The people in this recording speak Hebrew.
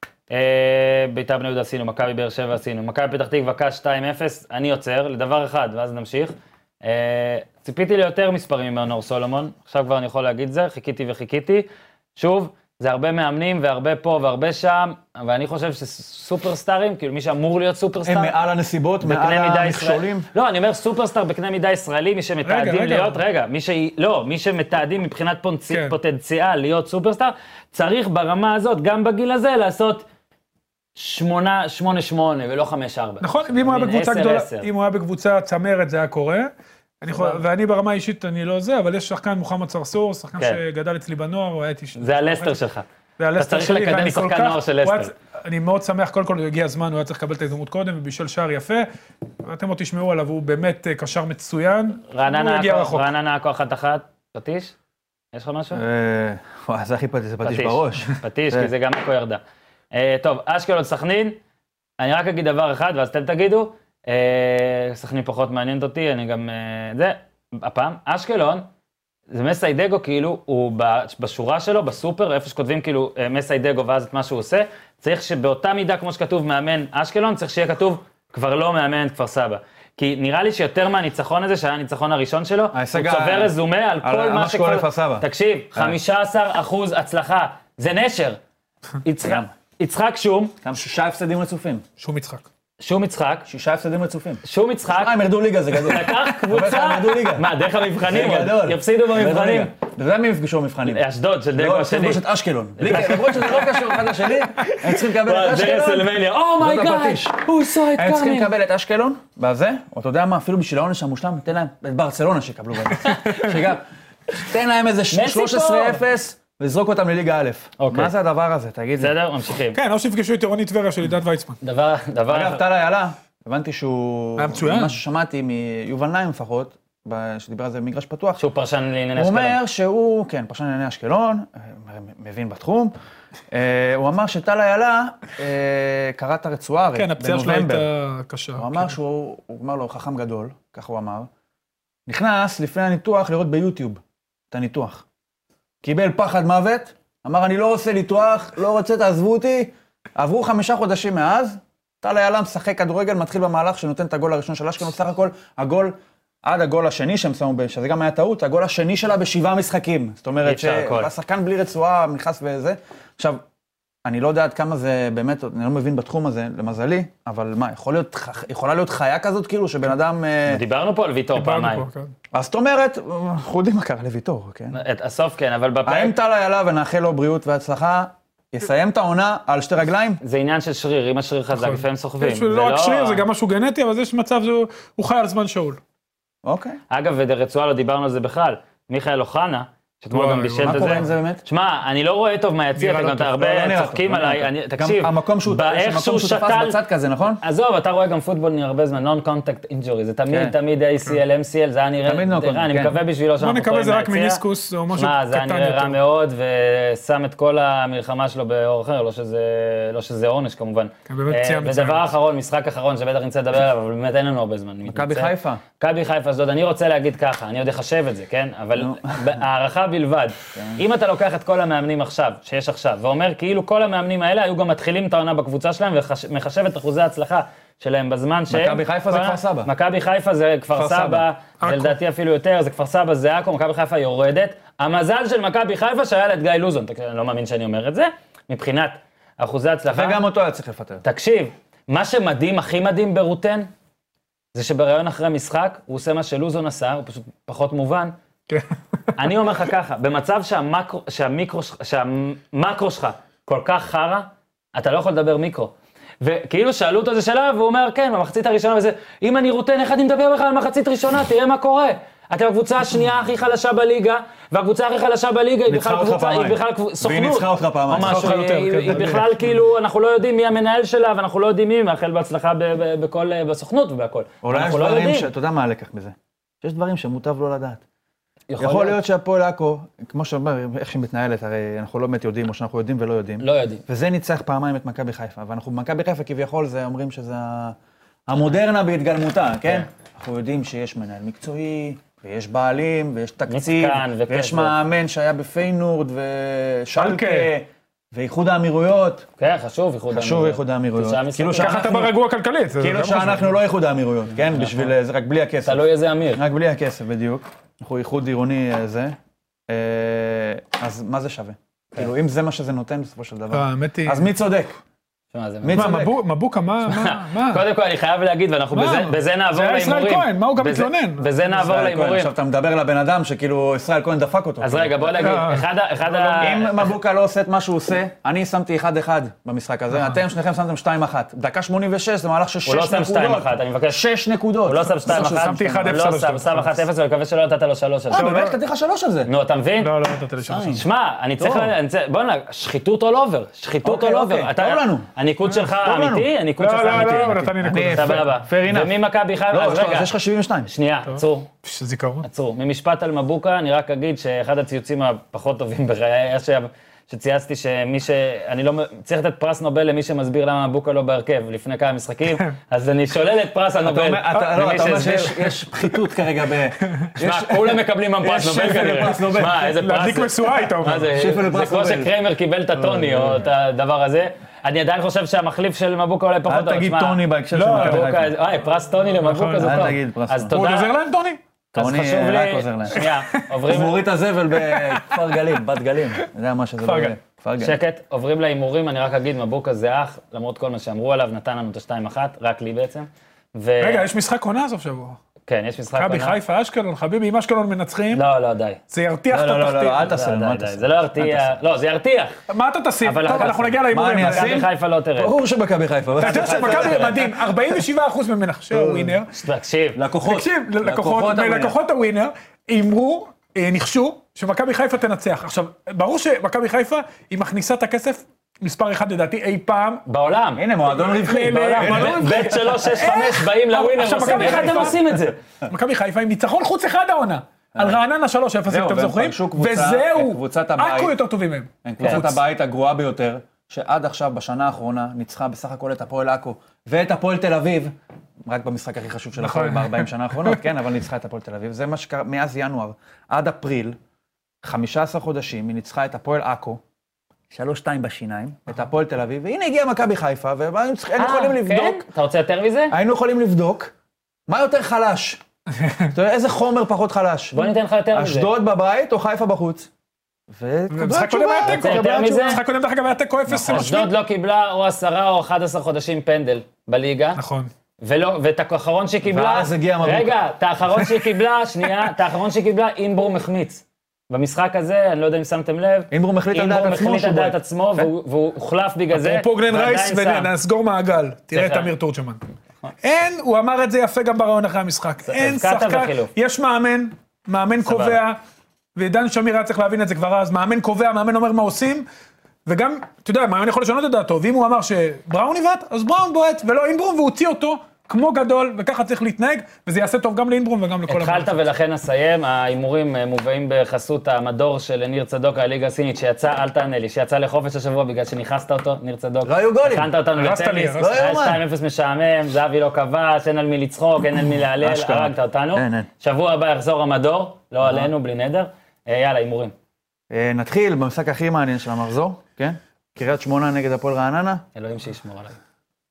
אה, ביתר בני יהודה עשינו, מכבי באר שבע עשינו, מכבי פתח תקווה קש 2-0, אני עוצר לדבר אחד, ואז נמשיך. אה, ציפיתי ליותר מספרים ממנור סולומון, עכשיו כבר אני יכול להגיד זה, חיכיתי וחיכיתי. שוב, זה הרבה מאמנים והרבה פה והרבה שם, אבל אני חושב שסופרסטארים, כאילו מי שאמור להיות סופרסטאר, אה, הם מעל הנסיבות, מעל בקנה מידה ישראלי. המכשולים. לא, אני אומר סופרסטאר בקנה מידה ישראלי, מי רגע, שמתעדים רגע. להיות, רגע, מי ש... לא, מי שמתעדים מבחינת פונצ... כן. פוטנציאל להיות סופרסטאר, צריך ברמה הזאת, גם בגיל הזה, לעשות 8, 8, 8 ולא 5, 4. נכון, ואם הוא היה בקבוצה עשר, גדולה, עשר. נכון. אם הוא היה בקבוצה צמרת זה היה קורה. אני יכול- ואני ברמה האישית, אני לא זה, אבל יש שחקן מוחמד צרצור, שחקן כן. שגדל אצלי בנוער, הוא היה איתי... זה הלסטר שלך. זה הלסטר אתה צריך שלי, לקדם ואני כל שחקן כך- נוער של הוא היה לסטר. צ- אני מאוד שמח, קודם כל הגיע הזמן, הוא היה צריך לקבל את ההזדמנות קודם, ובישל שער יפה. ואתם עוד תשמעו עליו, הוא באמת אה, קשר מצוין. הוא רעננה הגיע עכו- רחוק. רעננה עכו אחת אחת, פטיש? יש לך משהו? אה, וואי, זה הכי פטיש, זה פטיש בראש. כן. פטיש, זה- כי זה גם עכו ירדה. אה, טוב, אשקלון סכנין, אני רק אגיד דבר אחד ואז אתם תגידו. אה, סכנין פחות מעניינת אותי, אני גם... אה, זה, הפעם, אשקלון, זה מסיידגו כאילו, הוא ב- בשורה שלו, בסופר, איפה שכותבים כאילו אה, מסיידגו ואז את מה שהוא עושה, צריך שבאותה מידה כמו שכתוב מאמן אשקלון, צריך שיהיה כתוב כבר לא מאמן את כפר סבא. כי נראה לי שיותר מהניצחון הזה, שהיה הניצחון הראשון שלו, הוא ההישג ה- צובר רזומה על על כל מה מה שקורה שכבר... לכפר סבא. אה. תקשיב, 15 אחוז הצלחה, זה נשר. יצחק- גם. יצחק שום, גם שישה הפסדים רצופים. שום יצחק. שום יצחק, שישה הפסדים רצופים. שום יצחק, אה, הם ירדו ליגה, זה גדול. לקח אומר לך, קבוצה, הם ירדו ליגה. מה, דרך זה המבחנים, עוד? גדול. יפסידו במבחנים. אתה יודע מי הם יפגשו במבחנים? אשדוד של דגו לא, הם צריכים השני. לפגוש את אשקלון. ליגה, למרות שזה לא קשור אחד לשני, הם צריכים לקבל את וואי, זה אשקלון. רסלמניה, אומייגאד, לא הפטיש. הוא עושה את הם צריכים קאמינג. לקבל את אשקלון, בזה, או אתה יודע מה, אפילו בשביל העונש המושלם, תן להם את ברצלונה שיקבלו בזה. שגם, תן להם איזה מסי 13-0, וזרוק אותם לליגה א'. אוקיי. מה זה הדבר הזה, תגיד לי. בסדר, ממשיכים. כן, או שיפגשו את עירוני טבריה של עידן ויצמן. דבר, דבר, אגב, טל איילה, הבנתי שהוא... היה מצוין. מה ששמעתי מיובל נעים לפחות, ב- שדיבר על זה במגרש פתוח, שהוא פרשן לענייני הוא אשקלון. אומר שהוא, כן, פרשן לענייני אשקלון, אה, מבין בתחום. אה, הוא אמר שטל איילה אה, קרע את הרצועה הרי, כן, הפציעה שלו בנובמבר. הייתה קשה. הוא כן. אמר שהוא, הוא אמר לו, חכם גדול, כך הוא אמר, נכנס לפני הניתוח לראות ביוטיוב את הניתוח. קיבל פחד מוות, אמר, אני לא עושה ניתוח, לא רוצה, תעזבו אותי. עברו חמישה חודשים מאז, טל איילה משחק כדורגל, מתחיל במהלך שנותן את הגול הראשון של אשקלון, סך הכל הגול, עד הגול השני שהם שמו, ב- שזה גם היה טעות, הגול השני שלה בשבעה משחקים. זאת אי אומרת, אפשר הכל. שהשחקן בלי רצועה נכנס וזה. עכשיו, אני לא יודע עד כמה זה באמת, אני לא מבין בתחום הזה, למזלי, אבל מה, יכול להיות, ח- יכולה להיות חיה כזאת, כאילו, שבן אדם... אה, דיברנו פה על ויטור דיברנו פעמיים. פה, כן. אז זאת אומרת, אנחנו יודעים מה קרה לוויטור, כן? את הסוף כן, אבל בפרק האם טל איילה ונאחל לו בריאות והצלחה, יסיים את העונה על שתי רגליים? זה עניין של שריר, אם השריר חזק נכון. לפעמים סוחבים. יש לא רק שריר, זה גם משהו גנטי, אבל יש מצב שהוא חי על זמן שאול. אוקיי. אגב, ורצועה לא דיברנו על זה בכלל. מיכאל אוחנה, שאתמול וואי, גם וואי, בישל את מה זה. קורה עם זה באמת? שמע, אני לא רואה טוב מהיציע, נראה אתם לא גם טוב. הרבה לא, לא נראה צוחקים טוב, לא עליי. נראה טוב. אני- גם תקשיב, המקום שהוא באיך המקום שהוא תפס שתל- בצד כזה, נכון? עזוב, אתה רואה גם פוטבול נראה הרבה זמן, non contact injury, זה תמיד, כן. תמיד ACL, MCL, זה היה נראה, תמיד non-contact, תראה, אני כן. מקווה בשבילו בוא שאנחנו נקווה טועים זה רק מהיציע. מיניסקוס או משהו שמע, זה היה קטן נראה רע יותר. מאוד, ושם את כל המלחמה שלו באור אחר, לא שזה, לא שזה עונש כמובן. כן, באמת אה, פציעה ודבר מצערת. אחרון, משחק אחרון שבטח נצא לדבר עליו, אבל באמת אין לנו הרבה זמן. אני מכבי מתנצל. חיפה. מכבי חיפה אשדוד, אני רוצה להגיד ככה, אני עוד אחשב את זה, כן? אבל נו. כן. הערכה בלבד. אם אתה לוקח את כל המאמנים עכשיו, שיש עכשיו, ואומר כאילו כל המאמנים האלה היו גם מתחילים את העונה בקבוצה שלהם, ומחשב את אחוזי ההצלחה שלהם בזמן שהם... מכבי חיפה זה כפר סבא. מכבי חיפה זה כפר כפר סבא. סבא, זה עכו. לדעתי אפילו יותר, זה כפר סבא, זה עכו, מכבי חיפה יורדת. המזל של מכבי חיפה שהיה לה את גיא לוזון, תק- אני לא מאמין שאני אומר את זה, מבחינת אחוזי הצלחה. וגם אותו היה צריך לפטר. תקשיב, מה שמדהים, הכי מדהים ברוטן, זה שבריאיון אחרי משחק, הוא עושה מה שלוזון עשה, הוא פשוט פחות מובן. כן. אני אומר לך ככה, במצב שהמקרו, שהמיקרו, שלך- שהמקרו שלך כל כך חרא, אתה לא יכול לדבר מיקרו. וכאילו שאלו אותו איזה שאלה, והוא אומר, כן, במחצית הראשונה וזה, אם אני רוטן, איך אני מדבר בכלל על מחצית ראשונה, תראה מה קורה. אתם הקבוצה השנייה הכי חלשה בליגה, והקבוצה הכי חלשה בליגה היא ניצחה בכלל אותך קבוצה, היא פעמיים. בכלל קבוצ- והיא סוכנות. ניצחה אותך פעמיים. או ניצחה משהו, אותך יותר, היא- כן, היא כן. בכלל כאילו, אנחנו לא יודעים מי המנהל שלה, ואנחנו לא יודעים מי, מאחל בהצלחה ב- ב- בכל, בסוכנות ובהכל. אולי יש אנחנו לא דברים ש... יודעים. אתה יודע מה הלקח מזה? שיש דברים שמוטב לא לדעת. יכול להיות שהפועל עכו, כמו שאומר, איך שהיא מתנהלת, הרי אנחנו לא באמת יודעים, או שאנחנו יודעים ולא יודעים. לא יודעים. וזה ניצח פעמיים את מכבי חיפה. ואנחנו במכבי חיפה כביכול, זה אומרים שזה ה- המודרנה בהתגלמותה, כן? אנחנו יודעים שיש מנהל מקצועי, ויש בעלים, ויש תקציב, מתקן וכסף. ויש מאמן שהיה בפיינורד, ושלקה, שלקה. ואיחוד האמירויות. כן, חשוב איחוד האמירויות. חשוב איחוד האמירויות. תשעה משחקים. כאילו ככה אתה אנחנו- ברגוע כלכלית. זה גם כאילו שאנחנו לא איחוד האמירויות, כן? בשביל זה, רק בלי הכסף. תלוי איזה אמיר. רק בלי הכסף, בדיוק. אנחנו איחוד עירוני אה, זה. אה, אז מה זה שווה? כאילו, אם זה מה שזה נותן בסופו של חשוב. דבר. האמת היא... אז מי צודק? שמע, זה מי מעניין. מה, צודק? מבוק- מבוקה, מה, מה, מה? קודם כל, אני חייב להגיד, ואנחנו מה? בזה- בזה נעבור זה היה להימורים. ישראל כהן, מה, הוא גם בזה- מתלונן. בזה נעבור ישראל כהן, להימורים. עכשיו אתה מדבר לבן אדם שכאילו ישראל כהן דפק אותו. כאילו. אז רגע, אה, בוא נגיד, אה. אחד ה- אחד ה... אם מבוקה לא עושה את מה שהוא עושה, אני שמתי 1-1 במשחק הזה, אתם שניכם שמתם 2-1. דקה 86 זה מהלך של 6 אה. הוא לא נקודות. שם 2-1, אני מבקש. 6 נקודות. הוא לא שם 2-1, שהוא שם שמתי 1-0 לא על שם, אשדוד. שם 1-0, ואני מקווה שלא נתת לו 3 על אה, זה. באמת? נתתי לך 3 על זה. נו, אתה מבין? לא, לא נתת לי שם. שתיים. שמע, אני צריך... טוב. ל- אני צריך- בוא'נה, שחיתות all over, שחיתות all אוקיי, over. אוקיי, אתה- טוב לנו. הניקוד שלך טוב לנו. אמיתי? הניקוד לא, שלך לא, אמיתי. לא, הוא נתן לי אני- נקודות. סבבה. Fair enough. וממכבי חיפה, לא, אז יש לך- רגע, אז יש לך 72. שנייה, צור. פש, זיכרון. עצור. ממשפט על מבוקה, אני רק אגיד שאחד הציוצים הפחות טובים בחיי היה ש... שצייצתי שמי ש... אני לא... מ- צריך לתת פרס נובל למי שמסביר למה מבוקה לא בהרכב לפני כמה משחקים, אז אני שולל את פרס כן. אתה הנובל. אומר- אתה- לא, למי אתה אומר שהסביר. שיש יש פחיתות כרגע ב... יש- שמע, כולם מקבלים גם פרס יש נובל שפל כנראה. לפרס נובל. שמע, איזה פרס... להדליק זה. משואה, אתה מה אומר. זה, שפל זה לפרס כמו נובל. לא, שקריימר קיבל את הטוני או את הדבר הזה. אני עדיין חושב שהמחליף של מבוקה עולה פחות. אל אבל תגיד שמע, טוני בהקשר של לא, מכבי מבוקה... חיפה. אוי, פרס טוני למבוקה נכון, זה טוב. אל תגיד פרס אז טוני. תודה. הוא עוד עוזר להם, טוני? אז טוני, חשוב אה, לי... רק עוזר להם. שנייה, הוא עוברים... מוריד את הזבל בכפר גלים, בת גלים. אני יודע מה שזה לא גלים. יהיה. כפר גלים. שקט, עוברים להימורים, אני רק אגיד, מבוקה זה אח, למרות כל מה שאמרו עליו, נתן לנו את השתיים אחת, רק לי בעצם. ו... רגע, יש משחק עונה סוף שבוע. כן, יש משחק מכבי עונה. חיפה, אשקלון, חביבי, אם אשקלון מנצחים, לא, לא, די. זה ירתיח לא, את לא, לא, לא, התחתית. אל תעשה די, לנו, די, אל די, תעשה זה לא ירתיע, לא, זה ירתיח. מה אתה תשים? אבל טוב, אתה- אנחנו נגיע להימורים. אני אשים? מכבי חיפה לא תרד. ברור שמכבי חיפה. אתה יודע שמכבי מדהים, 47% ממנה, שהווינר. תקשיב, לקוחות. תקשיב, ללקוחות, הווינר. ללקוחות הווינר, הימרו, אה, ניחשו, שמכבי חיפה תנצח. עכשיו, ברור שמכבי חיפה, היא מכניסה את הכסף מספר אחד לדעתי אי פעם. בעולם. הנה, מועדון רווחי, בעולם. הנה, מועדון רווחי. בית 365 באים לווינר, עכשיו, עושים, מכבי איך אתם חיפה- עושים את זה? מכבי חיפה עם ניצחון חוץ אחד העונה. על רעננה 3-0, אם אה. זהו, אתם והם זוכרים. פגשו קבוצה- וזהו, את קבוצת הבית. עכו יותר טובים הם. הם קבוצת הבית הגרועה ביותר, שעד עכשיו, בשנה האחרונה, ניצחה בסך הכל את הפועל עכו ואת הפועל תל אביב, רק במשחק הכי חשוב של הפועל נכון. ב-40 שנה האחרונות, כן, אבל ניצחה את הפועל תל אביב. זה מה שקרה מאז ינואר עד אפריל, 15 חודשים, היא ניצחה את הפועל עכו. 3-2 בשיניים, את הפועל תל אביב, והנה הגיעה מכבי חיפה, והם אה, יכולים כן? לבדוק אתה רוצה יותר מזה? היינו יכולים לבדוק מה יותר חלש. אתה יודע, איזה חומר פחות חלש? בוא ניתן לך יותר מזה. אשדוד בבית או חיפה בחוץ? ותקבלה במשחק קודם היה תיקו. רוצה יותר תקבלה מזה? תשובה. המשחק הקודם, דרך אגב, היה תיקו 0 אשדוד לא קיבלה או 10 או 11 חודשים פנדל בליגה. נכון. ולא, ואת האחרון שהיא קיבלה... ואז הגיע מבוקה. רגע, את האחרון שהיא קיבלה, שנייה, את האחרון שהיא קיבלה, אינברום החמיץ. במשחק הזה, אני לא יודע אם שמתם לב, אינברום החליט על דעת אינברום עצמו החליט שהוא על דעת בועט. עצמו, והוא- והוא הוחלף בגלל זה, אפרופו גלן ועדיין רייס, שם. נכון. ונסגור מעגל. תראה את סליחה. אמיר תורג'מן. אין, הוא אמר את זה יפה גם בראיון אחרי המשחק. אין הבקעת שחקן, בחילוף. יש מאמן, מאמן קובע, ודן שמיר היה צריך להבין את זה כבר אז, מאמן קובע, מאמן אומר מה עושים, וגם, אתה יודע, מאמן יכול לשנות את דעתו, ואם הוא אמר שבראון עיוות, אז בראון בועט, ולא אינברום, והוציא אותו כמו גדול, וככה צריך להתנהג, וזה יעשה טוב גם לאינברום וגם לכל התחלת המערכת. ולכן אסיים, ההימורים אה, מובאים בחסות המדור של ניר צדוקה, הליגה הסינית, שיצא, אל תענה לי, שיצא לחופש השבוע בגלל שנכנסת אותו, ניר צדוק. לא היו גולים. הכנת אותנו הרסת לי, לטניס, הרסת לי. לא היה יאומן. 2-0 משעמם, זהבי לא כבש, אין על מי לצחוק, אין על מי להלל, אשכרה. הרגת אותנו. אין, אין. שבוע הבא יחזור המדור, לא עלינו, בלי נדר. אה, יאללה, הימורים. אה, נתחיל במשחק הכי מעניין של המחזור, כן? קריית שמונה נגד הפועל רעננה. אלוהים שישמור עליי.